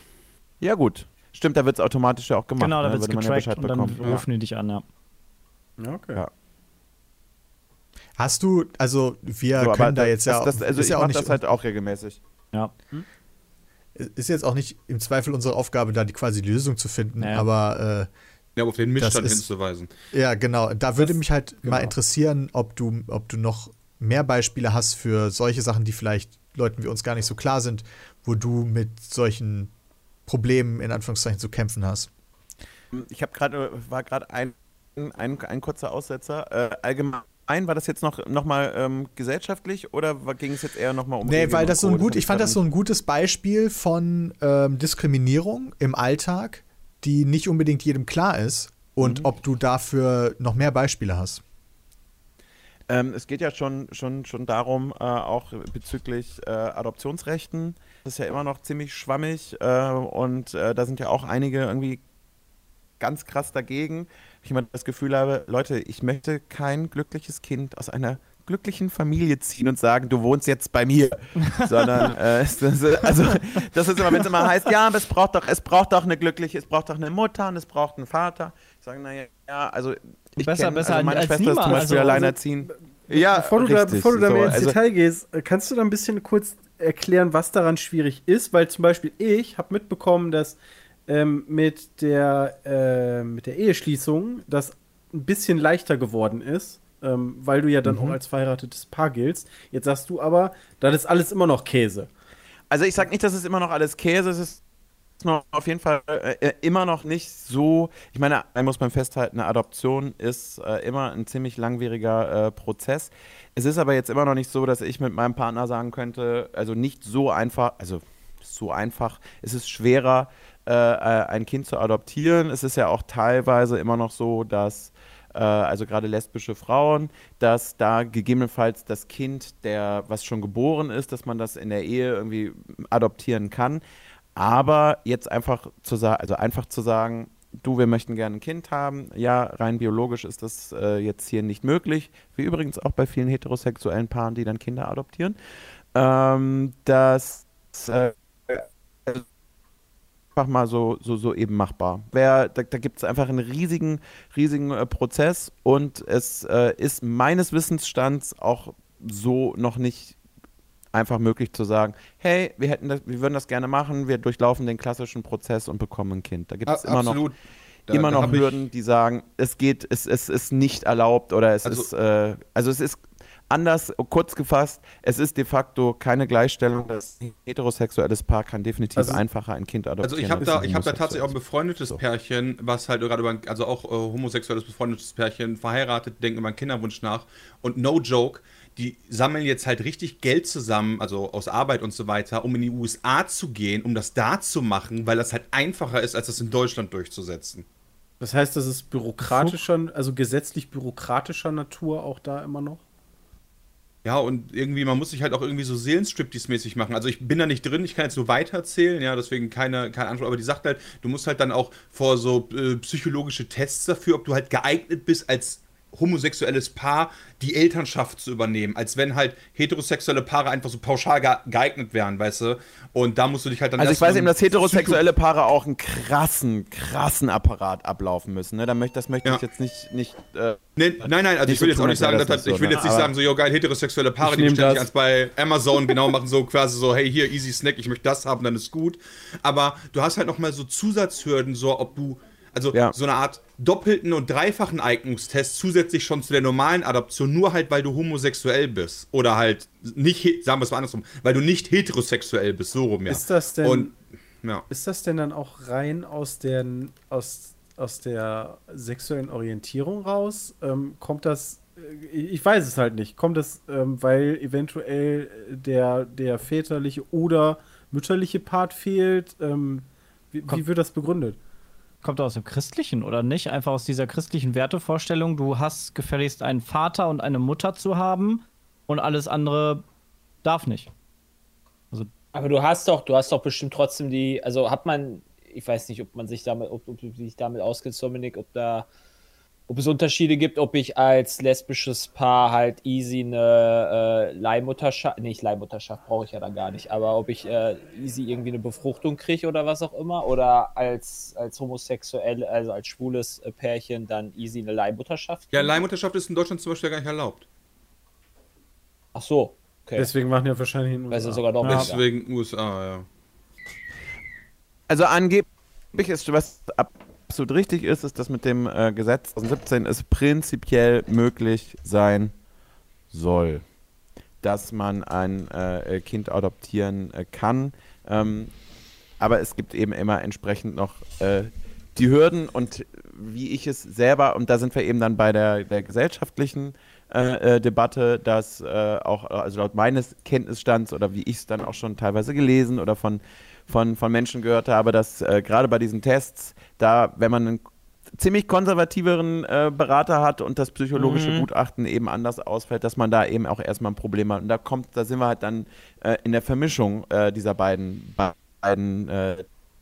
Ja gut. Stimmt, da wird es automatisch ja auch gemacht. Genau, da ne? wird es ja getrackt Bescheid und dann bekommen. rufen die dich an, ja. Ja, okay. Ja. Hast du, also wir So, können da jetzt ja, das, das, also ist ich ja auch mach nicht, das halt auch regelmäßig. Ja. ist jetzt auch nicht im Zweifel unsere Aufgabe, da die quasi die Lösung zu finden, Ja. aber Ja, auf den Missstand ist- hinzuweisen. äh, ja, genau. Da würde Das- mich halt mal genau. interessieren, ob du, ob du noch mehr Beispiele hast für solche Sachen, die vielleicht Leuten wie uns gar nicht so klar sind, wo du mit solchen Problemen in Anführungszeichen zu kämpfen hast. Ich habe gerade, war gerade ein, ein, ein kurzer Aussetzer. Äh, allgemein war das jetzt noch, noch mal ähm, gesellschaftlich oder ging es jetzt eher noch mal um Nee, Regeln weil das so ein gut, ich fand das so ein gutes Beispiel von ähm, Diskriminierung im Alltag, die nicht unbedingt jedem klar ist und Mhm. ob du dafür noch mehr Beispiele hast. Ähm, es geht ja schon, schon, schon darum, äh, auch bezüglich äh, Adoptionsrechten. Das ist ja immer noch ziemlich schwammig äh, und äh, da sind ja auch einige irgendwie ganz krass dagegen. Ich immer das Gefühl habe, Leute, ich möchte kein glückliches Kind aus einer glücklichen Familie ziehen und sagen, du wohnst jetzt bei mir, sondern äh, also das ist immer, wenn es immer heißt, ja, aber es braucht doch, es braucht doch eine glückliche, es braucht doch eine Mutter und es braucht einen Vater. Ich sage, naja, ja, also ich Besser- kenn, besser also meine als Schwester ist niemand, zum Beispiel also- alleinerziehend. Ja, bevor du da, richtig, bevor du da so, mehr ins also, Detail gehst, äh, kannst du da ein bisschen kurz erklären, was daran schwierig ist? Weil zum Beispiel ich habe mitbekommen, dass ähm, mit, der, äh, mit der Eheschließung das ein bisschen leichter geworden ist, ähm, weil du ja dann auch als verheiratetes Paar giltst. Jetzt sagst du aber, das ist alles immer noch Käse. Also ich sage nicht, dass es immer noch alles Käse ist. Es ist noch auf jeden Fall äh, immer noch nicht so. Ich meine, da muss man festhalten, eine Adoption ist äh, immer ein ziemlich langwieriger äh, Prozess. Es ist aber jetzt immer noch nicht so, dass ich mit meinem Partner sagen könnte, also nicht so einfach, also so einfach. Es ist schwerer, äh, äh, ein Kind zu adoptieren. Es ist ja auch teilweise immer noch so, dass äh, also gerade lesbische Frauen, dass da gegebenenfalls das Kind, der was schon geboren ist, dass man das in der Ehe irgendwie adoptieren kann. Aber jetzt einfach zu sagen, also einfach zu sagen, du, wir möchten gerne ein Kind haben, ja, rein biologisch ist das äh, jetzt hier nicht möglich, wie übrigens auch bei vielen heterosexuellen Paaren, die dann Kinder adoptieren. Ähm, das äh, einfach mal so, so, so eben machbar. Wer, da da gibt es einfach einen riesigen, riesigen äh, Prozess und es äh, ist meines Wissensstands auch so noch nicht einfach möglich zu sagen, hey, wir hätten das, wir würden das gerne machen, wir durchlaufen den klassischen Prozess und bekommen ein Kind. Da gibt es immer noch. Da- immer noch Hürden, die sagen, es geht, es, es ist nicht erlaubt oder es Also- ist, äh, also es ist anders, kurz gefasst, es ist de facto keine Gleichstellung. Das heterosexuelles Paar kann definitiv Also- einfacher ein Kind adoptieren. Also ich habe da, ein ich habe da tatsächlich auch ein befreundetes So. Pärchen, was halt gerade über, ein- also auch äh, homosexuelles befreundetes Pärchen, verheiratet, denken über einen Kinderwunsch nach. Und no joke, die sammeln jetzt halt richtig Geld zusammen, also aus Arbeit und so weiter, um in die USA zu gehen, um das da zu machen, weil das halt einfacher ist, als das in Deutschland durchzusetzen. Das heißt, das ist bürokratischer, also gesetzlich bürokratischer Natur auch da immer noch? Ja, und irgendwie, man muss sich halt auch irgendwie so Seelenstriptease-mäßig machen. Also ich bin da nicht drin, ich kann jetzt nur weiterzählen, ja, deswegen keine, keine Antwort. Aber die sagt halt, du musst halt dann auch vor so äh, psychologische Tests dafür, ob du halt geeignet bist, als homosexuelles Paar die Elternschaft zu übernehmen. Als wenn halt heterosexuelle Paare einfach so pauschal ge geeignet wären, weißt du? Und da musst du dich halt dann Also ich weiß eben, dass heterosexuelle Paare auch einen krassen, krassen Apparat ablaufen müssen. Ne? Da möcht, das möchte Ja. ich jetzt nicht, nicht äh, Nee, nein, nein, also ich will so jetzt auch nicht sagen, das nicht ich so, will ne? jetzt nicht sagen, so, jo geil, heterosexuelle Paare, Ich die bestellen sich das. als bei Amazon genau machen so quasi so, hey, hier, easy snack, ich möchte das haben, dann ist gut. Aber du hast halt nochmal so Zusatzhürden, so ob du, also Ja. so eine Art doppelten und dreifachen Eignungstest zusätzlich schon zu der normalen Adoption, nur halt, weil du homosexuell bist. Oder halt nicht, sagen wir es mal andersrum, weil du nicht heterosexuell bist, so rum, ja. Ist das denn, Und, ja. ist das denn dann auch rein aus, den, aus, aus der sexuellen Orientierung raus? Ähm, kommt das, äh, ich weiß es halt nicht, kommt das, ähm, weil eventuell der, der väterliche oder mütterliche Part fehlt? Ähm, wie, wie wird das begründet? Kommt aus dem Christlichen oder nicht? Einfach aus dieser christlichen Wertevorstellung, du hast gefälligst einen Vater und eine Mutter zu haben und alles andere darf nicht. Aber du hast doch, du hast doch bestimmt trotzdem die, also hat man, ich weiß nicht, ob man sich damit, ob, ob du dich damit auskennst, Dominik, ob da, ob es Unterschiede gibt, ob ich als lesbisches Paar halt easy eine äh, Leihmutterschaft, nicht Leihmutterschaft brauche ich ja dann gar nicht, aber ob ich äh, easy irgendwie eine Befruchtung kriege oder was auch immer, oder als, als homosexuell, also als schwules äh, Pärchen dann easy eine Leihmutterschaft. Ja? Leihmutterschaft ist in Deutschland zum Beispiel gar nicht erlaubt. Ach so, okay. Deswegen machen ja wahrscheinlich in den USA. sogar noch Ja. Deswegen USA, ja. Also angeblich ist, was absolut richtig ist, ist, dass mit dem äh, Gesetz 2017 es prinzipiell möglich sein soll, dass man ein äh, Kind adoptieren äh, kann. Ähm, aber es gibt eben immer entsprechend noch äh, die Hürden und wie ich es selber, und da sind wir eben dann bei der, der gesellschaftlichen äh, äh, Debatte, dass äh, auch, also laut meines Kenntnisstands oder wie ich es dann auch schon teilweise gelesen oder von, von, von Menschen gehört habe, dass äh, gerade bei diesen Tests, da, wenn man einen ziemlich konservativeren äh, Berater hat und das psychologische Mhm. Gutachten eben anders ausfällt, dass man da eben auch erstmal ein Problem hat. Und da kommt, da sind wir halt dann äh, in der Vermischung äh, dieser beiden, beiden äh,